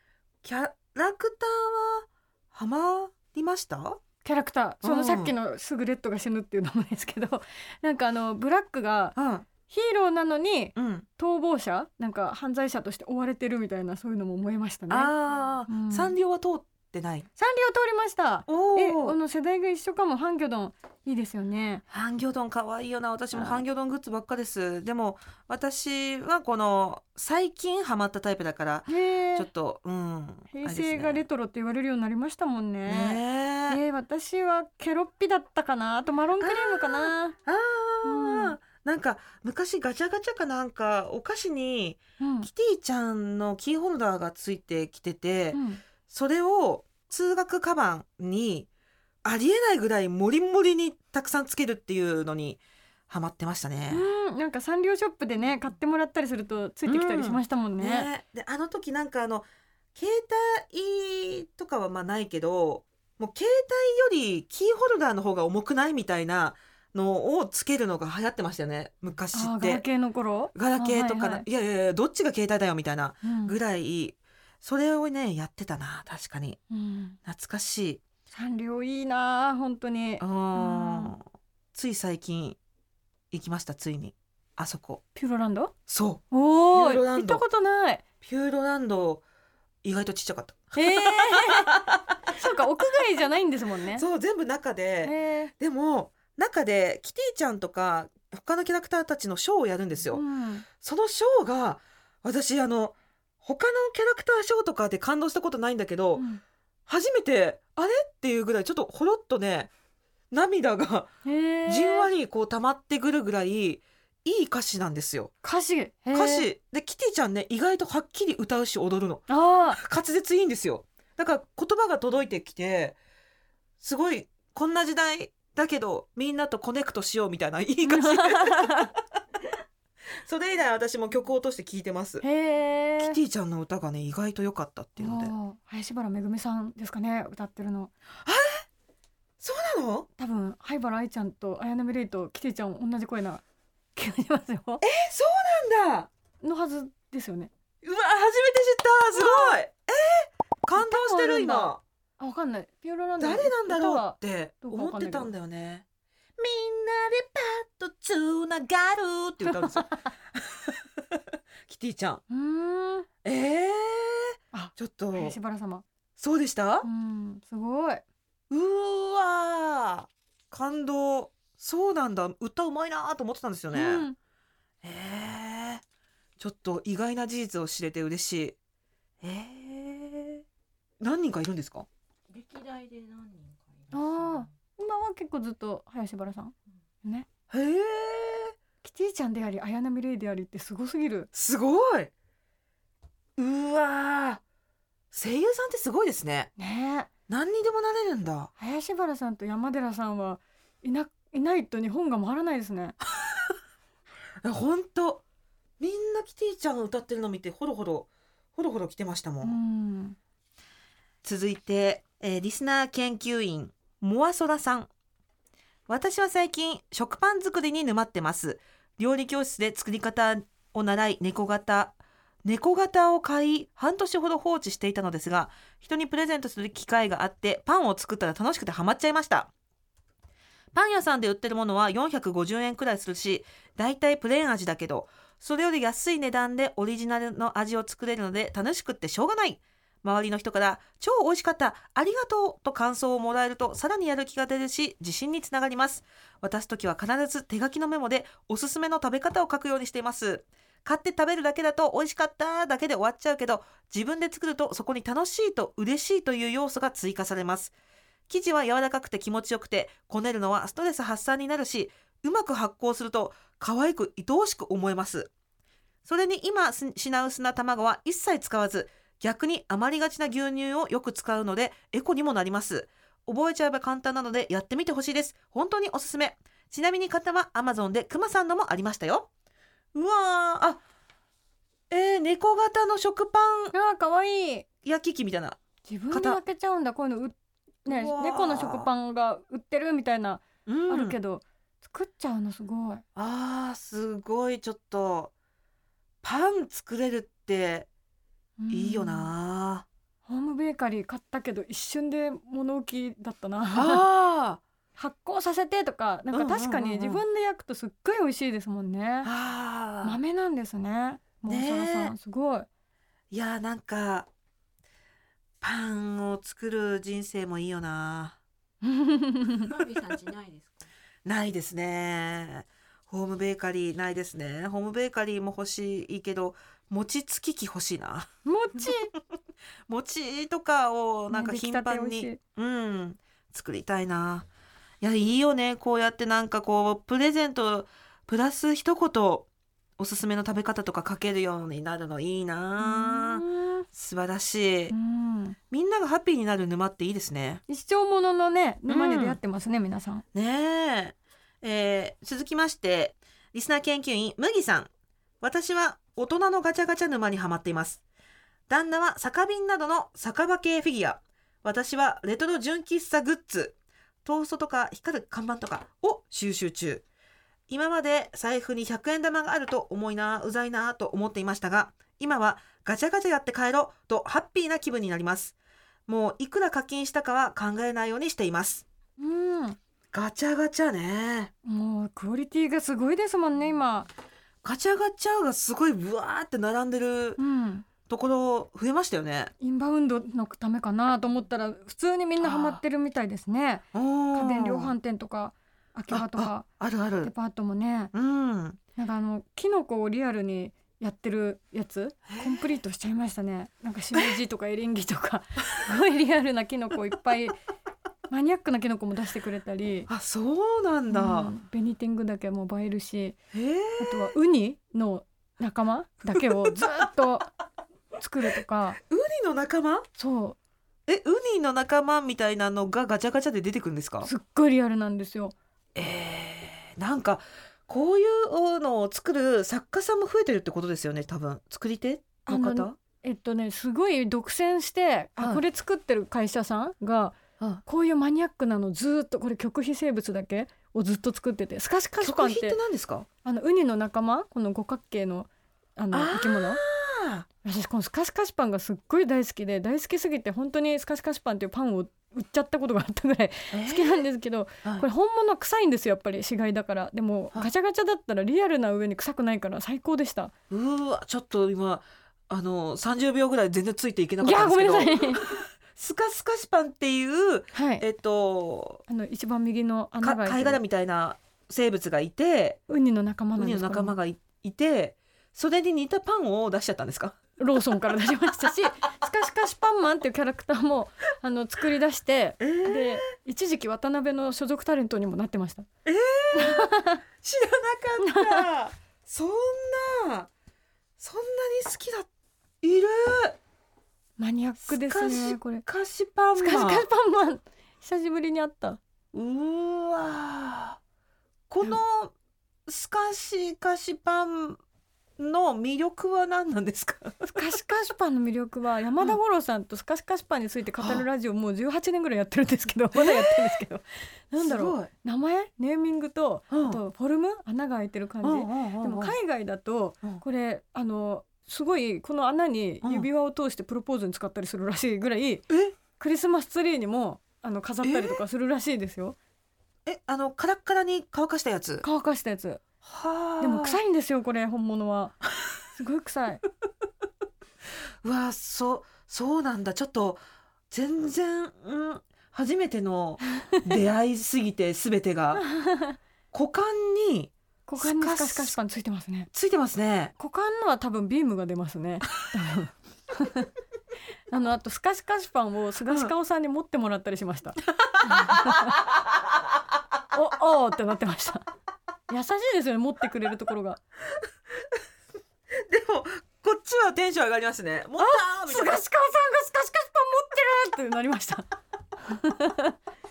キャラクターはハマりました？キャラクター。そうん。のさっきのすぐレッドが死ぬっていうのもですけど なんかあのブラックがうん。ヒーローなのにうん。逃亡者？なんか犯罪者として追われてるみたいなそういうのも思いましたね。ああ、うん。サンリオは通ってない？サンリオ通りました。おえあおの世代が一緒かも。ハンギョドン。いいですよね。ハンギョドン可愛いよな私もあハンギョドングッズばっかです。でも私はこの最近ハマったタイプだからちょっとうん平成がレトロって言われるようになりましたもんね。ねえ。えー私はケロッピだったかな。あとマロンクリームかな。あー、なんか昔ガチャガチャかなんかお菓子にうん。キティちゃんのキーホルダーがついてきてて、うんそれを通学カバンにありえないぐらいモリモリにたくさんつけるっていうのにハマってましたね。うんなんかサンリオショップでね買ってもらったりするとついてきたりしましたもんね。ねであの時なんかあの携帯とかはまあないけどもう携帯よりキーホルダーの方が重くないみたいなのをつけるのが流行ってましたよね昔って。ガラケーの頃？ガラケーとかはいはいいやいやいやどっちが携帯だよみたいなうんぐらいそれをねやってたな確かに。うん。懐かしい。サンリオいいなあ本当に。うん。つい最近行きましたついに。あそこ。ピューロランド？そう。おお行ったことない。ピューロランド意外とちっちゃかった、ええ そうか屋外じゃないんですもんね。そう全部中で、えでも中でキティちゃんとか他のキャラクターたちのショーをやるんですよ、うん。そのショーが私あの他のキャラクターショーとかで感動したことないんだけど、うん。初めてあれ？っていうぐらいちょっとほろっとね涙がじんわりこう溜まってくるぐらいいい歌詞なんですよ。歌詞？歌詞。でキティちゃんね意外とはっきり歌うし踊るの。あ滑舌いいんですよ。だから言葉が届いてきてすごいこんな時代だけどみんなとコネクトしようみたいないい歌詞。あ それ以来私も曲を落として聴いてます。キティちゃんの歌がね意外と良かったっていうので。林原めぐみさんですかね歌ってるの。そうなの？多分灰原愛ちゃんと綾波レイとキティちゃん同じ声な気がしますよ。え？そうなんだ！のはずですよね。うわ初めて知った！すごい！え？ー、感動してる今。あわかんない。ピューロランド誰なんだろうって思ってたんだよねみんなでパッとつながるって歌うんですよ。キティちゃん。うーん。えー、あちょっと。林原様。そうでした？うんすごい。うーわー。感動。そうなんだ。歌うまいなと思ってたんですよね、うん。えー、ちょっと意外な事実を知れて嬉しい。えー、何人かいるんですか？歴代で何人かいらっしあゃ今は結構ずっと林原さん？ね。へえ。キティちゃんであり綾波レイでありってすごすぎる。すごい。うわー。声優さんってすごいですね。ね。え何にでもなれるんだ。林原さんと山寺さんはいないないと日本が回らないですね。ほんとみんなキティちゃんが歌ってるの見てほろほろほろほろ来てましたも、うんん。続いて、えーリスナー研究員モアソラさん。私は最近食パン作りに沼ってます。料理教室で作り方を習い猫型猫型を買い半年ほど放置していたのですが人にプレゼントする機会があってパンを作ったら楽しくてハマっちゃいました。パン屋さんで売ってるものは450円くらいするしだいたいプレーン味だけどそれより安い値段でオリジナルの味を作れるので楽しくってしょうがない。周りの人から「超美味しかったありがとう」と感想をもらえるとさらにやる気が出るし自信につながります。渡す時は必ず手書きのメモでおすすめの食べ方を書くようにしています。買って食べるだけだと美味しかっただけで終わっちゃうけど自分で作るとそこに楽しいと嬉しいという要素が追加されます。生地は柔らかくて気持ちよくてこねるのはストレス発散になるしうまく発酵すると可愛く愛おしく思えます。それに今品薄な卵は一切使わず逆に余りがちな牛乳をよく使うのでエコにもなります。覚えちゃえば簡単なのでやってみてほしいです。本当におすすめ。ちなみに方は Amazon でクマさんのもありましたよ。うわーあえー、猫型の食パン。あーかわいい。焼き器みたいな。自分で焼けちゃうんだ。こういうのうね猫の食パンが売ってるみたいな、うん。あるけど作っちゃうのすごい。あーすごい。ちょっとパン作れるっていいよな、ホームベーカリー買ったけど一瞬で物置だったな。あ 発酵させてとかなんか確かに自分で焼くとすっごい美味しいですもんね。ーあー。豆なんですね。もうねえさん。すごい。いやーなんかパンを作る人生もいいよな。バービーさんちないですか？ないですね。ホームベーカリーないですね。ホームベーカリーも欲しいけど餅つき器欲しいな。餅？餅とかをなんか頻繁に、美味しい。うん作りたいな。いやいいよね。こうやってなんかこうプレゼントプラス一言おすすめの食べ方とか書けるようになるのいいな。うん。素晴らしい。うん。みんながハッピーになる沼っていいですね。一生もののね沼に出会ってますね、皆さん。ねえ。えー続きましてリスナー研究員麦さん。私は大人のガチャガチャ沼にはまっています。旦那は酒瓶などの酒場系フィギュア。私はレトロ純喫茶グッズ。トーストとか光る看板とかを収集中。今まで財布に100円玉があると重いなうざいなと思っていましたが今はガチャガチャやって帰ろうとハッピーな気分になります。もういくら課金したかは考えないようにしています。うん。ガチャガチャね。もうクオリティがすごいですもんね今ガチャガチャがすごいブワーって並んでるうんところ増えましたよね。インバウンドのためかなと思ったら普通にみんなハマってるみたいですね家家電量販店とか秋葉とかあるある。デパートもねうん。なんかあのキノコをリアルにやってるやつコンプリートしちゃいましたねなんかしめじとかエリンギとか すごいリアルなキノコいっぱいマニアックなキノコも出してくれたりあ、そうなんだ。うんベニテングだけも映えるし。あとはウニの仲間だけを ずっと作るとかウニの仲間？そえ、ウニの仲間みたいなのがガチャガチャで出てくるんですか？う？すっごいリアルなんですよ。えー、なんかこういうのを作る作家さんも増えてるってことですよね。多分作り手のあ方の。えっとねすごい独占して、あはいこれ作ってる会社さんがあこういうマニアックなのずーっとこれ極秘生物だけ？をずっと作ってて。スカシカシパンって。て何ですか？あのウニの仲間？この五角形のあの生き物？あ私このスカシカシパンがすっごい大好きで大好きすぎて本当にスカシカシパンっていうパンを売っちゃったことがあったぐらいー。好きなんですけど、はい。これ本物は臭いんですよやっぱり死骸だから。でもはい。ガチャガチャだったらリアルな上に臭くないから最高でした。うーわちょっと今あの30秒ぐらい全然ついていけなかいやごったんですけど。めんなさいスカスカシパンっていうはい。えっとあの一番右の貝殻みたいな生物がいてウニの仲間ウニの仲間がいいてそれに似たパンを出しちゃったんですか？ローソンから出しましたし スカシカシパンマンっていうキャラクターもあの作り出してえー。で一時期渡辺の所属タレントにもなってました。知らなかった。そんなそんなに好きだいる？マニアックですスカシねこれ。スカシマ。ンカシパンマン。久しぶりに会った。うーわー。このスカシ菓子パンの魅力は何なんですか？スカシカシパンの魅力は 山田五郎さんとスカシカシパンについて語るラジオもう18年ぐらいやってるんですけどまだやってるんですけど。なんだろう。名前？ネーミングとうん。あとフォルム？穴が開いてる感じ。うんうんうんうん。でも海外だとうん。これあのすごいこの穴に指輪を通してプロポーズに使ったりするらしいぐらいえ？クリスマスツリーにもあの飾ったりとかするらしいですよ。え？あのカラッカラに乾かしたやつ？乾かしたやつ。はあ。でも臭いんですよこれ本物は。すごい臭い。うわそうそうなんだ。ちょっと全然、うん、初めての出会いすぎて全てが。股間に股間にススカカシカシパンついてますね。ついてますね。股間のは多分ビームが出ますね。あのあとスカシカシパンを菅氏顔さんに持ってもらったりしました。おおーってなってました。優しいですよね持ってくれるところが。でもこっちはテンション上がりますね。持ったーみたいな。菅氏顔さんがスカシカシパン持ってるってなりました。